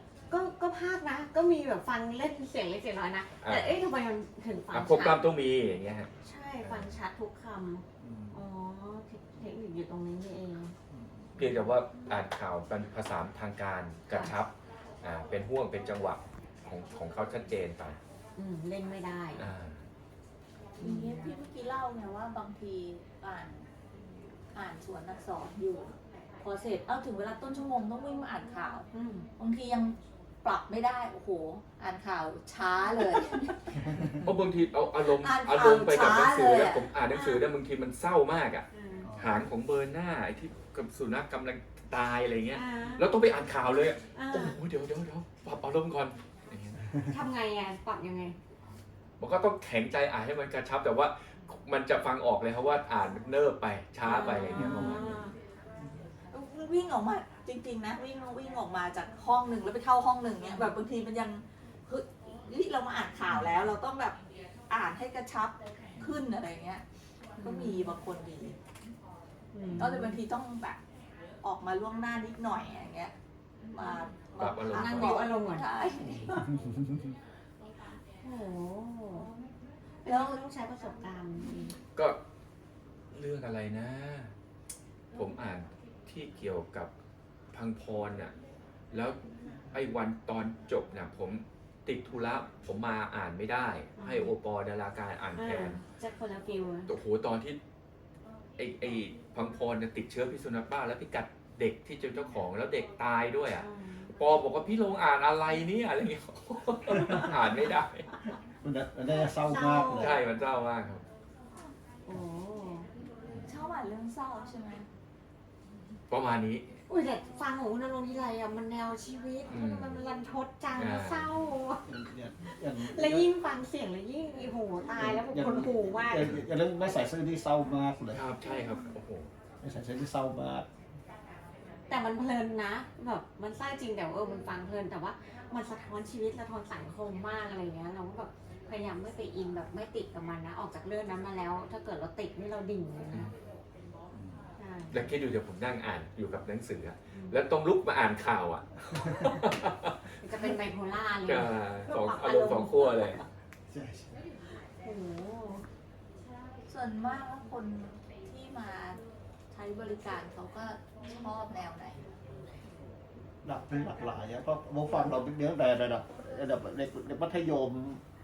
ก็ก็พากนะ ก็มีแบบฟังเล่นเสียงเล็กเสียงน้อยนะ อ่าแต่เอ๊ะทำไมมันถึงฟังอะครบกชัดล้ำต้องมีอย่างเงี้ยฮะ ใช่ฟังชัดทุกคำอ๋อเทคเทคนิคอยู่ตรงนี้นี่เองเพียงแต่ว่าอ่านข่าวเป็นภาษาทางการกระชับอ่าเป็นห่วงเป็นจังหวะของของเขาชัดเจนไปอืม เล่นไม่ได้อ่าทีนี้ที่เมื่อกี้เล่าไงว่าบางทีอ่านอ่านสวนอักษรอยู่ พอเสร็จเอาถึงเวลาต้นชั่วโมงต้องวิ่งมาอ่านข่าว อืมบางทียัง ปรับไม่ได้โอ้โหอ่านข่าวช้าเลย เพราะบางทีเอาอารมณ์อ่านข่าวอารมณ์ไปกับหนังสือช้าเลยแล้วอะ ผมอ่านหนังสือแล้วบางทีมันเศร้ามากอะอ่าหางของเบอร์หน้าไอ้ที่กับสุนัขกำลังตายอะไรเงี้ยอ่าแล้วต้องไปอ่านข่าวเลยอะอ่าโอ้โหเดี๋ยวเดี๋ยวเดี๋ยวปรับอารมณ์ก่อนอย่างเงี้ยทำไงอะปรับยังไง มันก็ต้องแข็งใจอ่านให้มันกระชับ แต่ว่ามันจะฟังออกเลยครับว่าอ่านเนิบไปช้าไปอะไรเงี้ยประมาณอ่วิ่งออกมา จริง ๆ นะ วิ่งวิ่งออกมาจากห้องหนึ่งแล้วไปเข้าห้องหนึ่งเนี้ยแบบบางทีมันยังเฮ้ยนี่เรามาอ่านข่าวแล้ว เราต้องแบบอ่านให้กระชับขึ้นอะไรเงี้ย ก็มีบางคนดีก็เลยบางทีต้องแบบออกมาล่วงหน้านิดหน่อยอย่างเงี้ย มาปรับอารมณ์ นั่งดิวอารมณ์ก่อน ใช่โอ้โหแล้แล้ววต้องใช้ประสบการณ์ก็เรื่องอะไรนะ ผมอ่านที่เกี่ยวกับ พังพรน่ะแล้วไอ้วันตอนจบน่ะผมติดธุระผมมาอ่านไม่ได้ ให้โอปอดาราการอ่านแทนจะคนละฟิลอะโอ้โหตอนที่ไอ้ไอ้พังพรเนี่ยติดเชื้อพิษสุนัขบ้าแล้วพี่กัดเด็กที่เจอเจ้าของแล้วเด็กตายด้วยอะปอบอกว่าพี่ลงอ่านอะไรเนี่ยอะไรเงี้ยอ่านไม่ได้ มันจะมันจะเศร้ามากเลย ใช่มันเศร้ามากครับ โอ้ชอบอ่านเรื่องเศร้าใช่ไหมประมาณนี้ อุ้ยแต่ฟังของคุณนรงค์ทีไรอะมันแนวชีวิตอืม มันมันรันทดจังอ่าเศร้า อย่างอย่างแล้วยิ่งฟังเสียงแล้วยิ่งโอ้โหตายแล้วแบบคนหูมาก อย่างอย่างเรื่องไม่ใส่เสื้อที่เศร้ามากเลยครับใช่ครับโอ้โหไม่ใส่เสื้อที่เศร้ามาก แต่มันเพลินนะแบบมันเศร้าจริงแต่ว่าเออมันฟังเพลินแต่ว่ามันสะท้อนชีวิตสะท้อนสังคมมากอะไรเงี้ยเราก็แบบพยายามไม่ไปอินแบบไม่ติดกับมันนะ ออกจากเรื่องนั้นมาแล้ว ถ้าเกิดเราติดนี่เราดิ่งเลยนะใช่ แล้วคิดดูเดี๋ยวผมนั่งอ่านอยู่กับหนังสืออะอืมแล้วต้องลุกมาอ่านข่าวอะมันจะเป็นไบโพล่าเลย ก็สองอารมณ์สองขั้วเลย ใช่ใช่โอ้โหส่วนมากว่าคนที่มาใช้บริการเขาก็ชอบแนวไหน หลักเป็นหลากหลายอะเพราะผมฟังเราเป็นเนื้อแต่ระดับระดับเด็กเด็กมัธยม